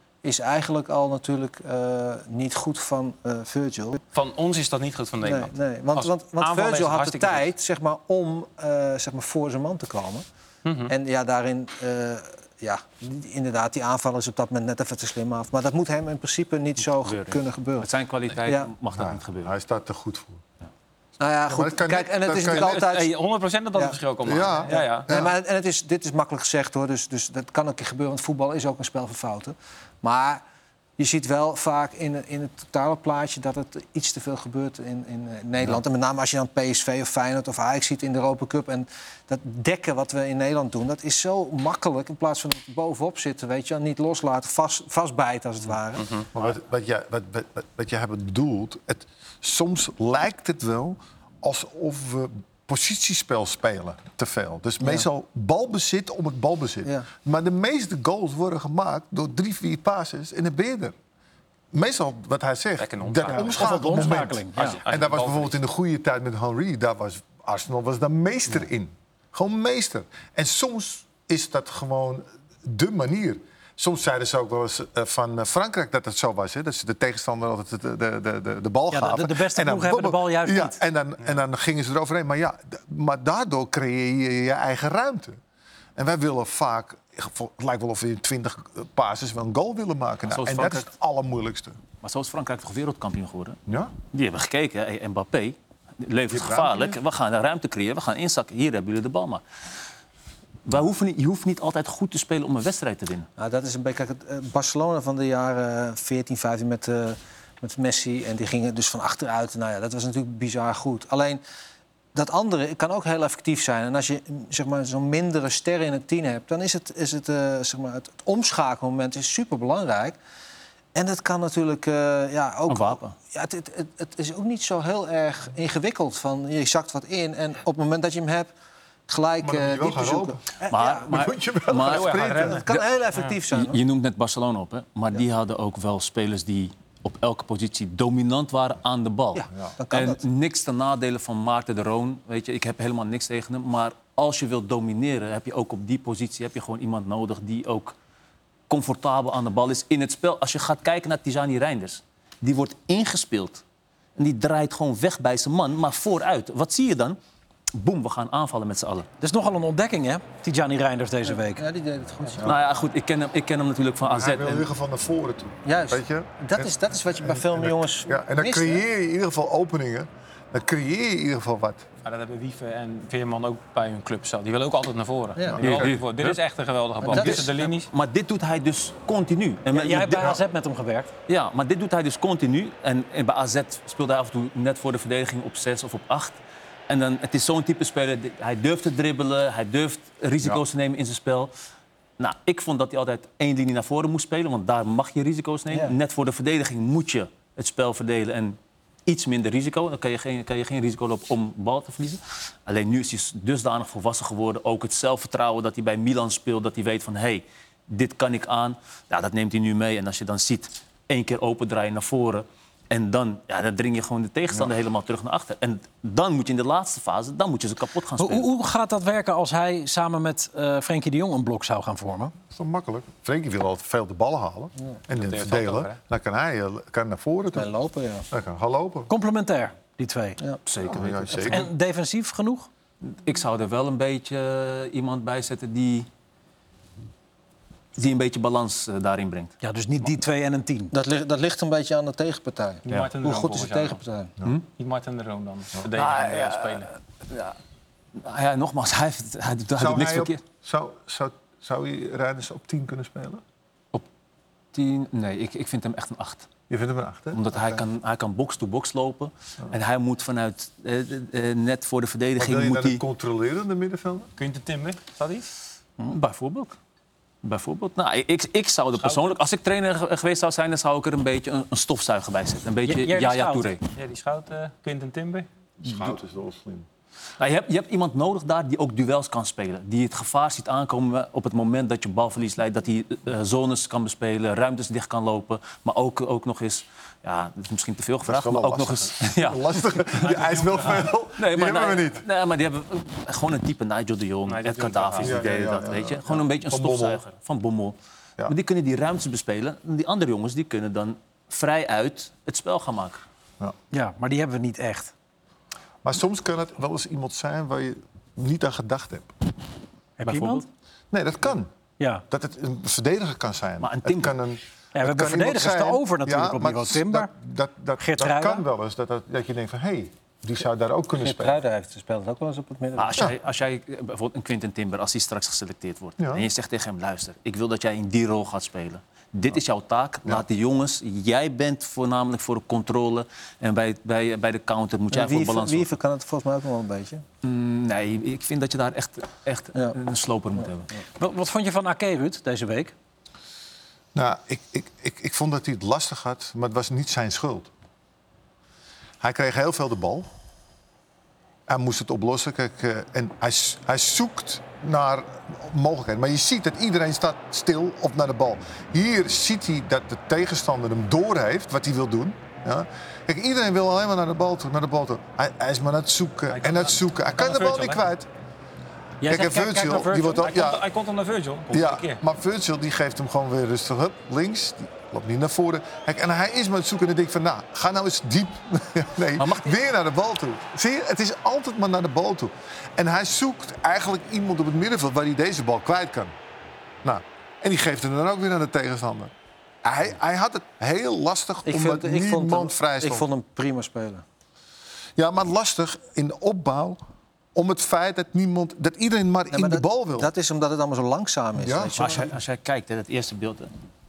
is eigenlijk al natuurlijk eh, niet goed van eh, Virgil. Van ons is dat niet goed van Nee, Nederland. nee. Want, Als want, want aanvaller Virgil is het had de hartstikke goed. tijd zeg maar, om eh, zeg maar, voor zijn man te komen. Mhm. En ja, daarin, eh, ja, die- inderdaad, die aanval is op dat moment net even te slim af. Maar dat moet hem in principe niet zo ge- gebeuren. kunnen gebeuren. Met zijn kwaliteit Ja. mag dat Ja, niet gebeuren. Hij staat er goed voor. Nou ja, goed. dat kan Kijk, niet- en het dat is kan natuurlijk Het- altijd. hey, 100% eh, dat dat Ja. verschil kan maken. Ja. Ja, ja. Nee, maar, en het is, dit is makkelijk gezegd hoor, dus, dus dat kan een keer gebeuren, want voetbal is ook een spel van fouten. Maar je ziet wel vaak in, in het totale plaatje dat het iets te veel gebeurt in, in eh, Nederland. En met name als je dan PSV of Feyenoord of Ajax ziet in de Europa Cup. En dat dekken wat we in Nederland doen, dat is zo makkelijk. In plaats van dat we bovenop zitten, weet je, wel, niet loslaten, vast, vastbijten als het Mhm. ware. Maar wat, wat, jij, wat, wat, wat- wat jij hebt bedoeld, het, soms lijkt het wel alsof we positiespel spelen te veel. Dus meestal balbezit om het balbezit. Ja. Maar de meeste goals worden gemaakt door drie, vier passes en een beerder. Meestal wat hij zegt, Lekker een dat omschakeling. Of wat omschakeling, omschakeling. ja. Als je- als je En de daar was bal bijvoorbeeld in de goede tijd met Henry, daar was Arsenal was daar meester in. Gewoon meester. En soms is dat gewoon de manier. Soms zeiden ze ook wel eens eh, van eh, Frankrijk dat het zo was. Hè? Dat ze de tegenstander altijd de, de, de, de, de bal Ja, de- gaven. de beste En dan ploegen hebben de bal juist ja, niet. En dan, en dan gingen ze eroverheen. Maar, ja, d- maar daardoor creëer je je eigen ruimte. En wij willen vaak, het lijkt wel of we in 20 passes wel een goal willen maken. Nou, zoals en dat is Frankrijk- het allermoeilijkste. Maar zo is Frankrijk toch wereldkampioen geworden? Ja? Die hebben gekeken, hey, Mbappé levert ruimte gevaarlijk. We gaan ruimte creëren, we gaan inzakken. Hier hebben jullie de bal maar. Wij hoeven niet, je hoeft niet altijd goed te spelen om een wedstrijd te winnen. Nou, dat is een beetje kijk, het, eh, Barcelona van de jaren eh, 14, 15 met, eh, met Messi. En die gingen dus van achteruit. Nou ja, dat was natuurlijk bizar goed. Alleen dat andere kan ook heel effectief zijn. En als je mm, zeg maar, zo'n mindere ster in het team hebt, dan is het, is het, eh, zeg maar, het, het omschakelmoment is superbelangrijk. En dat kan natuurlijk eh, ja, ook. Een wapen. Ja, het, het, het, het is ook niet zo heel erg ingewikkeld. Van, je zakt wat in en op het moment dat je hem hebt, gelijk Maar dan moet je eh wel diepte gaan zoeken. Maar, maar, Moet je wel maar- gaan sprinten. Het kan heel effectief zijn. je, hoor. je noemt net Barcelona op, hè? maar die hadden ook wel spelers die op elke positie dominant waren aan de bal. Ja, Ja. dan kan en dat. niks ten nadele van Maarten de Roon. Weet je, ik heb helemaal niks tegen hem. Maar als je wilt domineren, heb je ook op die positie heb je gewoon iemand nodig die ook comfortabel aan de bal is in het spel. Als je gaat kijken naar Tizani Reinders, die wordt ingespeeld. En die draait gewoon weg bij zijn man, maar vooruit. Wat zie je dan? Boem, we gaan aanvallen met z'n allen. Dat is nogal een ontdekking, hè? Tijani Reinders deze week. Ja, die deed het goed. Nou ja, goed, ik ken hem, ik ken hem natuurlijk van AZ. Hij wil in en- ieder geval naar voren toe. Juist. Weet je? Dat, En- is, dat is wat je bij en veel dan- jongens Ja, en dan mist, hè? creëer je in ieder geval openingen. Dan creëer je in ieder geval wat. Maar dat hebben Wieven en Veerman ook bij hun club zo. Die willen ook altijd naar voren. Ja. Die willen altijd naar voren. Dit is echt een geweldige bal. dat Tussen is- de linies. Maar dit doet hij dus continu. En Ja, met- jij hebt met bij dit- AZ met hem gewerkt. ja, maar dit doet hij dus continu. En, en bij AZ speelde hij af en toe net voor de verdediging op 6 of op 8. En dan, het is zo'n type speler. die- Hij durft te dribbelen, hij durft risico's te nemen in zijn spel. Nou, ik vond dat hij altijd één linie naar voren moest spelen, want daar mag je risico's nemen. Ja. Net voor de verdediging moet je het spel verdelen en iets minder risico. Dan kan je geen, kan je geen risico lopen om bal te verliezen. Alleen nu is hij dusdanig volwassen geworden. Ook het zelfvertrouwen dat hij bij Milan speelt, dat hij weet van hé, hey, dit kan ik aan. Ja, dat neemt hij nu mee. En als je dan ziet, één keer opendraaien naar voren. En dan, ja, dan dring je gewoon de tegenstander helemaal terug naar achter. En dan moet je in de laatste fase, dan moet je ze kapot gaan Hoe, spelen. hoe- hoe gaat dat werken als hij samen met eh Frenkie de Jong een blok zou gaan vormen? Dat is toch makkelijk? Frenkie wil altijd veel de bal halen en dan heeft verdelen. dat over, hè? dan kan hij eh, kan naar voren Bij toe. lopen, ja. Dan kan hij gaan lopen. Complementair, die twee. Zeker Ja, zeker. En defensief genoeg? Ik zou er wel een beetje eh, iemand bij zetten die, die een beetje balans eh, daarin brengt. Ja, dus niet die twee en een tien. Dat, ligt, dat ligt een beetje aan de tegenpartij. Die Martin de Hoe Roon goed is de volgens jou dan? tegenpartij? Die Martin de Roon dan. Verdedigen en eh, spelen. Nou ja, nogmaals, hij, heeft- hij, doet- hij doet Zou niks hij op, verkeerd. zou, zou, zou hij Reinders op 10 kunnen spelen? Tien, nee, ik, ik vind hem echt een acht. Je vindt hem een 8, hè? Omdat hij kan hij kan box-to-box lopen. En hij moet vanuit, eh, eh, net voor de Maar verdediging... wil je moet naar de hij, controlerende middenvelder? Quinten Timber, staat die? Hm, bijvoorbeeld. Bijvoorbeeld. Nou, ik, ik zou er persoonlijk, als ik trainer ge- geweest zou zijn, dan zou ik er een beetje een, een stofzuiger bij zetten. Een beetje Jerry Yaya Schout. Touré. Ja, die schout. eh, Quinten Timber. Schout is wel slim. Nou, je, hebt, je hebt iemand nodig daar die ook duels kan spelen. Die het gevaar ziet aankomen op het moment dat je balverlies leidt. Dat hij eh, zones kan bespelen, ruimtes dicht kan lopen. Maar ook, ook nog eens, ja, dat is misschien te veel gevraagd, wel maar een ook nog eens... Ja. Ah, Lastig. Die eist wel veel. die hebben we nee, niet. Nee, maar die hebben eh, gewoon een type Nigel de Jong, Nigel Ed de Jong, Gaddafi, die ja, ja, deden ja, dat, ja, weet je. ja. Gewoon een beetje een Van Bommel. stofzuiger van Bommel. Ja. Maar die kunnen die ruimtes bespelen. En die andere jongens die kunnen dan vrij uit het spel gaan maken. Ja, maar die hebben we niet echt. Maar soms kan het wel eens iemand zijn waar je niet aan gedacht hebt. Heb je iemand? Nee, dat kan. Ja. Dat het een verdediger kan zijn. Maar een Het Timber. kan een, we hebben verdedigers te over natuurlijk op maar niveau dat- Timber. Dat, dat, dat, Geertruida. kan wel eens. Dat, dat, dat je denkt van, hé, hey, die zou daar ook kunnen Geert spelen. Kruijder heeft speelt ook wel eens op het midden. Maar als, jij, als jij eh, bijvoorbeeld een Quinten Timber, als hij straks geselecteerd wordt, Ja. en je zegt tegen hem: luister, ik wil dat jij in die rol gaat spelen. Dit is jouw taak. Laat de jongens. Jij bent voornamelijk voor de controle. En bij, bij, bij de counter moet jij wie, voor balans zorgen. kan het volgens mij ook nog wel een beetje. Mm, Nee, ik vind dat je daar echt, echt Ja. een sloper moet hebben. Wat, wat vond je van Ake Ruud deze week? Nou, ik, ik, ik, ik vond dat hij het lastig had, maar het was niet zijn schuld. Hij kreeg heel veel de bal. Hij moest het oplossen. Kijk, eh, en hij, s- hij zoekt naar mogelijkheden. Maar je ziet dat iedereen staat stil op naar de bal. Hier ziet hij dat de tegenstander hem doorheeft wat hij wil doen. Ja. Kijk, iedereen wil alleen maar naar de bal toe. Naar de bal toe. Hij, hij is maar aan het zoeken Hij kan- en aan het zoeken. Hij kan, kan de naar bal niet Virgil, hè? kwijt. Jij Kijk, en zegt, Virgil, naar die wordt al, Hij, ja, komt, hij komt om naar Virgil. Komt ja, een keer. maar Virgil die geeft hem gewoon weer rustig hup, links. Die loopt niet naar voren. Kijk, en hij is maar het zoeken en ik denk van, nou, ga nou eens diep. nee, Maar mag die- weer naar de bal toe. Zie je, het is altijd maar naar de bal toe. En hij zoekt eigenlijk iemand op het middenveld waar hij deze bal kwijt kan. Nou, en die geeft hem dan ook weer aan de tegenstander. Hij, hij had het heel lastig omdat niemand vrij ik stond. vond hem prima spelen. Ja, maar lastig in de opbouw om het feit dat, niemand, dat iedereen maar in maar dat- de bal wil. Dat is omdat het allemaal zo langzaam is. Ja. weet je Maar wel. als jij, als jij kijkt, hè, het eerste beeld hè,